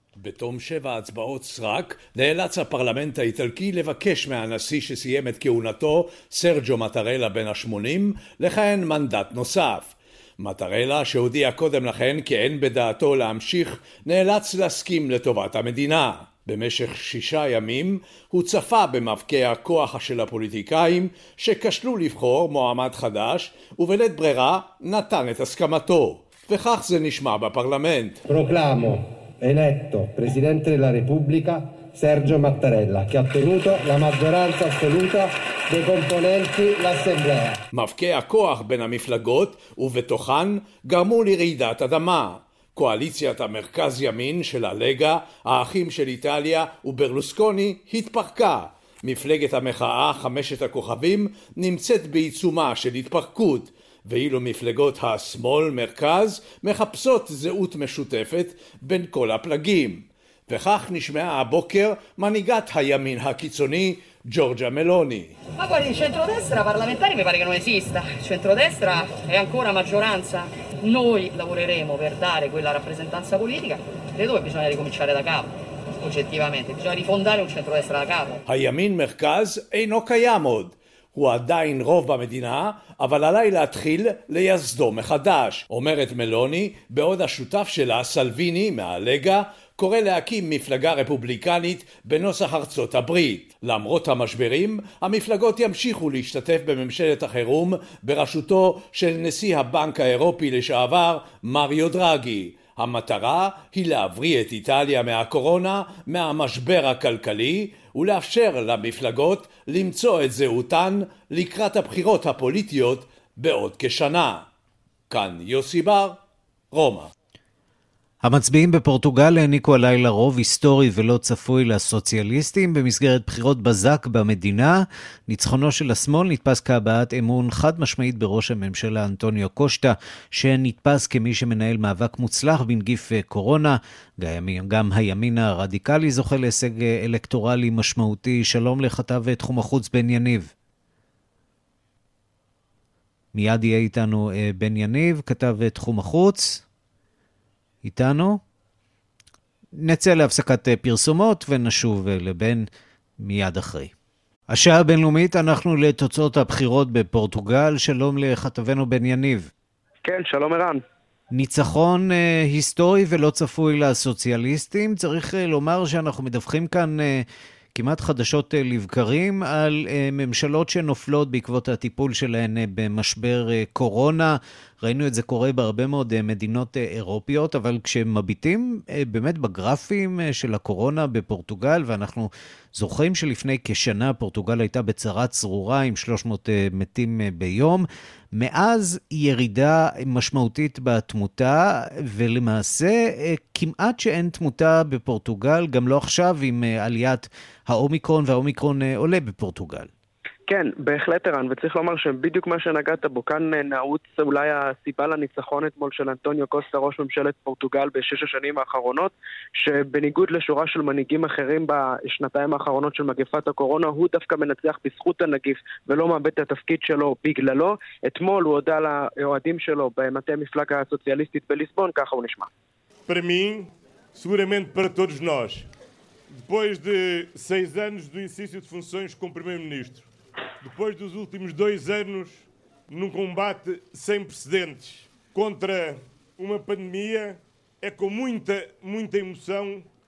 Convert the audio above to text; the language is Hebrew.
בתום שבע הצבעות סרק, נאלץ הפרלמנט האיטלקי לבקש מהנשיא שסיים את כהונתו, סרג'ו מטרלה בן ה-80, לכהן מנדט נוסף. מטרלה, שהודיע קודם לכן כי אין בדעתו להמשיך, נאלץ להסכים לטובת המדינה. במשך שישה ימים הוא צפה במבקי הכוח של הפוליטיקאים שכשלו לבחור מועמד חדש ובלית ברירה נתן את הסכמתו. וכך זה נשמע בפרלמנט. פרוקלמו, Presidente della Repubblica Sergio Mattarella, che ha ottenuto la maggioranza assoluta dei componenti l'Assemblea. מאבקי הכוח בין המפלגות ובתוכן גרמו לרעידת אדמה. קואליציית המרכז ימין של הלגה, האחים של איטליה וברלוסקוני התפרקה. מפלגת המחאה חמשת הכוכבים נמצאת בעיצומה של התפרקות, ואילו מפלגות השמאל מרכז מחפשות זהות משותפת בין כל הפלגים. וכך נשמעה הבוקר מנהיגת הימין הקיצוני Giorgia Meloni. Ma guardi, il centrodestra parlamentare mi pare che non esista. Il centrodestra è ancora maggioranza. Noi lavoreremo per dare quella rappresentanza politica. Credo che bisogna ricominciare da capo. bisogna rifondare un centrodestra da capo. הימין מרכז אינו קיים עוד. הוא עדיין רוב במדינה, אבל עליי להתחיל לייסדו מחדש, אומרת מלוני, בעוד השותף שלה, סלוויני, מהלגה, קורא להקים מפלגה רפובליקנית בנוסח ארצות הברית. למרות המשברים, המפלגות ימשיכו להשתתף בממשלת החירום בראשותו של נשיא הבנק האירופי לשעבר מריו דרגי. המטרה היא להבריא את איטליה מהקורונה, מהמשבר הכלכלי, ולאפשר למפלגות למצוא את זהותן לקראת הבחירות הפוליטיות בעוד כשנה. כאן יוסי בר, רומא. המצביעים בפורטוגל העניקו הלילה רוב היסטורי ולא צפוי לסוציאליסטים במסגרת בחירות בזק במדינה. ניצחונו של השמאל נתפס כהבעת אמון חד משמעית בראש הממשלה אנטוניו קושטה, שנתפס כמי שמנהל מאבק מוצלח בנגיף קורונה. גם הימין הרדיקלי זוכה להישג אלקטורלי משמעותי. שלום לכתב תחום החוץ בן יניב. מיד יהיה איתנו אה, בן יניב, כתב תחום החוץ. איתנו. נצא להפסקת אה, פרסומות ונשוב אה, לבן מיד אחרי. השעה הבינלאומית, אנחנו לתוצאות הבחירות בפורטוגל. שלום לכתבנו בן יניב. כן, שלום ערן. ניצחון אה, היסטורי ולא צפוי לסוציאליסטים. צריך אה, לומר שאנחנו מדווחים כאן אה, כמעט חדשות אה, לבקרים על אה, ממשלות שנופלות בעקבות הטיפול שלהן אה, במשבר קורונה. ראינו את זה קורה בהרבה מאוד מדינות אירופיות, אבל כשמביטים באמת בגרפים של הקורונה בפורטוגל, ואנחנו זוכרים שלפני כשנה פורטוגל הייתה בצרה צרורה עם 300 מתים ביום, מאז ירידה משמעותית בתמותה, ולמעשה כמעט שאין תמותה בפורטוגל, גם לא עכשיו עם עליית האומיקרון, והאומיקרון עולה בפורטוגל. כן, בהחלט ערן, וצריך לומר שבדיוק מה שנגעת בו, כאן אה, נעוץ אולי הסיבה לניצחון אתמול של אנטוניו קוסטה, ראש ממשלת פורטוגל בשש השנים האחרונות, שבניגוד לשורה של מנהיגים אחרים בשנתיים האחרונות של מגפת הקורונה, הוא דווקא מנצח בזכות הנגיף ולא מאבד את התפקיד שלו בגללו. אתמול הוא הודה לאוהדים שלו במטה המפלגה הסוציאליסטית בליסבון, ככה הוא נשמע. Seguramente para todos nós, depois de seis anos do exercício de funções como Primeiro-Ministro, depois dos últimos dois anos num combate sem precedentes contra uma pandemia, é com muita, muita emoção